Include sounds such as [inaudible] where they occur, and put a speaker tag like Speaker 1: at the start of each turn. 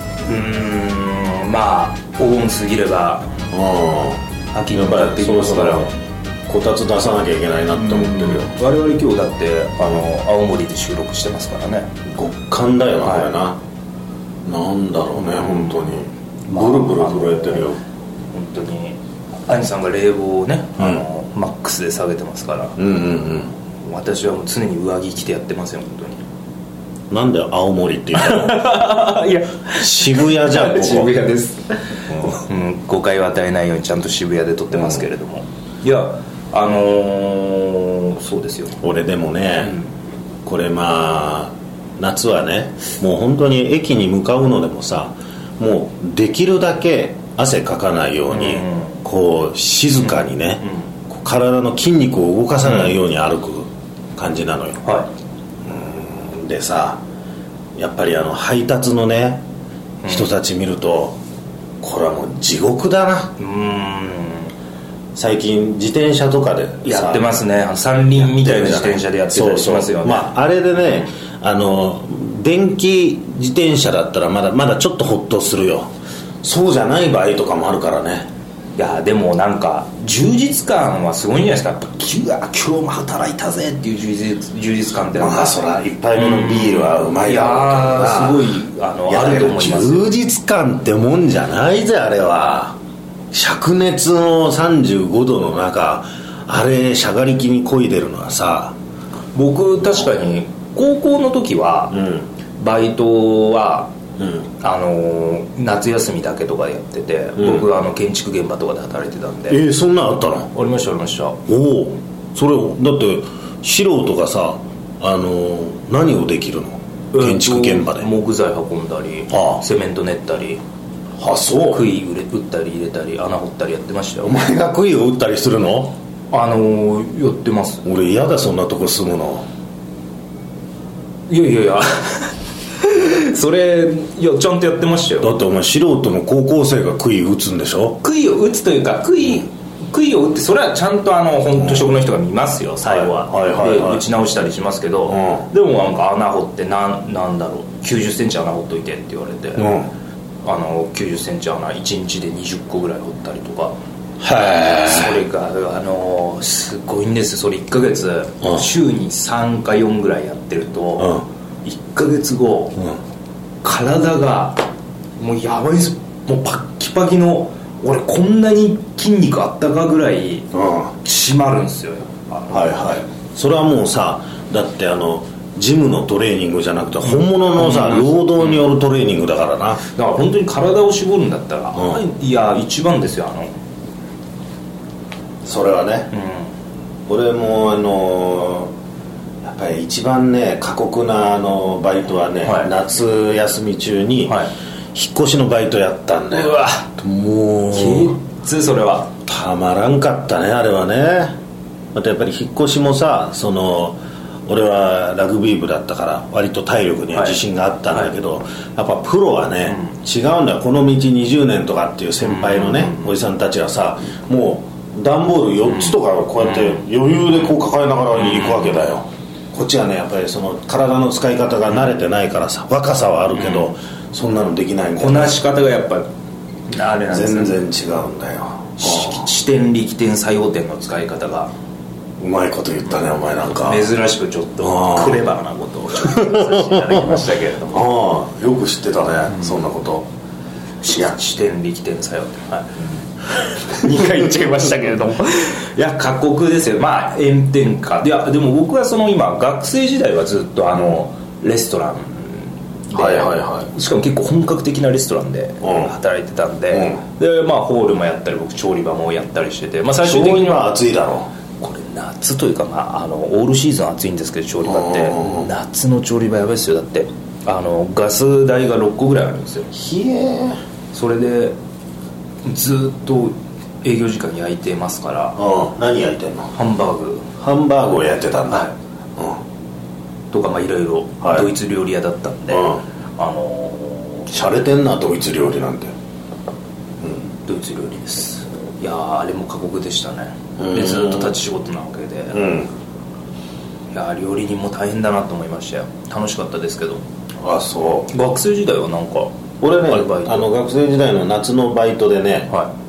Speaker 1: うーんまあお盆過ぎれば
Speaker 2: うん
Speaker 1: 秋に向かっていき
Speaker 2: そろ
Speaker 1: ます
Speaker 2: そ
Speaker 1: から
Speaker 2: ろこたつ出さなきゃいけないなって思ってるよ
Speaker 1: 我々今日だってあの青森で収録してますからね
Speaker 2: 極寒だよな
Speaker 1: はい
Speaker 2: これな、なんだろうね本当に
Speaker 1: まあ
Speaker 2: ブルブル震えてるよ
Speaker 1: 本当に兄さんが冷房をね、
Speaker 2: うん
Speaker 1: あのマックスで下げてますから
Speaker 2: うんうん
Speaker 1: 私はもう常に上着着てやってますよ本
Speaker 2: うんなんで青森って言った
Speaker 1: [laughs]
Speaker 2: の
Speaker 1: 当にいや
Speaker 2: 渋谷じゃんここ
Speaker 1: 渋谷です、うん、誤解を与えないようにちゃんと渋谷で撮ってますけれども、いやあのーそうですよ
Speaker 2: 俺でもね、これまあ夏はねもう本当に駅に向かうのでもさもうできるだけ汗かかないように、
Speaker 1: うん
Speaker 2: こう静かにね、こう体の筋肉を動かさないように歩く感じなのよ、
Speaker 1: は
Speaker 2: でさやっぱりあの配達のね人たち見ると、これはもう地獄だない
Speaker 1: うん
Speaker 2: 最近自転車とかでさ
Speaker 1: やってますねあの三輪みたいな自転車でやってたりしますよ
Speaker 2: そうそう
Speaker 1: ね
Speaker 2: まああれでねあの電気自転車だったらまだまだちょっとホッとするよそうじゃない場合とかもあるからね
Speaker 1: いやでもなんか充実感はすごいんじゃないですかやっぱきうわ今日も働いたぜっていう充実充実感ってなんか
Speaker 2: まあそら一杯目のビールはうまいだろうから
Speaker 1: いやーすごいあの
Speaker 2: や
Speaker 1: あると思います
Speaker 2: 充実感ってもんじゃないぜあれは灼熱の35度の中あれしゃがりきに漕いでるのはさ
Speaker 1: 僕確かに高校の時は、
Speaker 2: ん
Speaker 1: バイトは
Speaker 2: うん
Speaker 1: あのー夏休みだけとかやってて、
Speaker 2: ん
Speaker 1: 僕はあの建築現場とかで働いてたん
Speaker 2: え
Speaker 1: で
Speaker 2: ーそんなんあったの
Speaker 1: おりましたおりました
Speaker 2: おおそれだって素人がさあのー何をできるの建築現場で、
Speaker 1: えーと木材運んだり
Speaker 2: ああ
Speaker 1: セメント練ったり
Speaker 2: あそう
Speaker 1: 杭打れ打ったり入れたり穴掘ったりやってましたよ
Speaker 2: お前が杭を打ったりするの
Speaker 1: あのー、やってます
Speaker 2: 俺嫌だそんなとこ住むの
Speaker 1: いやいやいや [laughs] それいやちゃんとやってましたよ
Speaker 2: だってお前素人の高校生が杭打つんでしょ
Speaker 1: 杭を打つというか杭杭を打ってそれはちゃんとあの本当職の人が見ますよ最後は,、
Speaker 2: はいはいはいはい
Speaker 1: で打ち直したりしますけど、
Speaker 2: うん
Speaker 1: でもなんか穴掘ってなんなんだろう9 0センチ穴掘っといてって言われて、
Speaker 2: うん
Speaker 1: あの9 0センチ穴1日で20個ぐらい掘ったりとか
Speaker 2: は
Speaker 1: それがあのすごいんですよそれ1ヶ月、
Speaker 2: うん
Speaker 1: 週に3か4ぐらいやってると、1ヶ月後、
Speaker 2: ん
Speaker 1: 体がもうやばいですもうパッキパキの俺こんなに筋肉あったかぐらい
Speaker 2: うんは
Speaker 1: 締まるんですよやっぱ
Speaker 2: いはいそれはもうさだってあのジムのトレーニングじゃなくて本物のさ労働によるトレーニングだからな
Speaker 1: だから本当に体を絞るんだったら、
Speaker 2: うん
Speaker 1: いや一番ですよあの
Speaker 2: それはね俺もあのーやっぱり一番ね過酷なあのバイトはね、
Speaker 1: はい
Speaker 2: 夏休み中に
Speaker 1: はい
Speaker 2: 引っ越しのバイトやったんだよ、
Speaker 1: うわ
Speaker 2: もう
Speaker 1: きついそれは
Speaker 2: たまらんかったねあれはねまたやっぱり引っ越しもさその俺はラグビー部だったから割と体力には自信があったんだけど、やっぱプロはね、違うんだよこの道20年とかっていう先輩のね、おじさんたちはさもう段ボール4つとかをこうやって余裕でこう抱えながら行くわけだよ、こっちはねやっぱりその体の使い方が慣れてないからさ若さはあるけど、そんなのできないんだよ
Speaker 1: こなし方がやっぱあれなんですよ
Speaker 2: 全然違うんだよ
Speaker 1: し支点力点作用点の使い方が
Speaker 2: うまいこと言ったねお前なんか
Speaker 1: 珍しくちょっと
Speaker 2: あー
Speaker 1: クレバーなことをちょっと言わせていただきましたけれども
Speaker 2: ああよく知ってたね、そんなこと
Speaker 1: し支点力点作用点はい2回言っちゃいましたけれどもいや過酷ですよまあ炎天下いやでも僕はその今学生時代はずっとあのレストランで
Speaker 2: はいはいはい
Speaker 1: しかも結構本格的なレストランで
Speaker 2: うん
Speaker 1: 働いてたんで、でまあホールもやったり僕調理場もやったりしてて、まあ、最終
Speaker 2: 正
Speaker 1: 的に
Speaker 2: に
Speaker 1: は
Speaker 2: は暑いだろ
Speaker 1: これ夏というか、まあ、あのオールシーズン暑いんですけど調理場っ
Speaker 2: う
Speaker 1: て
Speaker 2: んうんうん
Speaker 1: 夏の調理場やばいですよだってあのガス代が6個ぐらいあるんですよ
Speaker 2: ひえ
Speaker 1: それでずっと営業時間焼いてますから
Speaker 2: うん何焼いてんの
Speaker 1: ハンバーグ
Speaker 2: ハンバーグを焼いてたんだ、
Speaker 1: はとかまあいろいろ
Speaker 2: はい
Speaker 1: ドイツ料理屋だったんで、
Speaker 2: うん
Speaker 1: あの
Speaker 2: うんしゃれてんなドイツ料理なんて
Speaker 1: ドイツ料理ですいやーあれも過酷でしたね
Speaker 2: うん
Speaker 1: でずっと立ち仕事なわけで、
Speaker 2: ん
Speaker 1: いや料理人も大変だなと思いましたよ楽しかったですけど
Speaker 2: あそ
Speaker 1: 学生時代はなんか
Speaker 2: 俺ね
Speaker 1: アルバイト
Speaker 2: あの学生時代の夏のバイトでね、
Speaker 1: は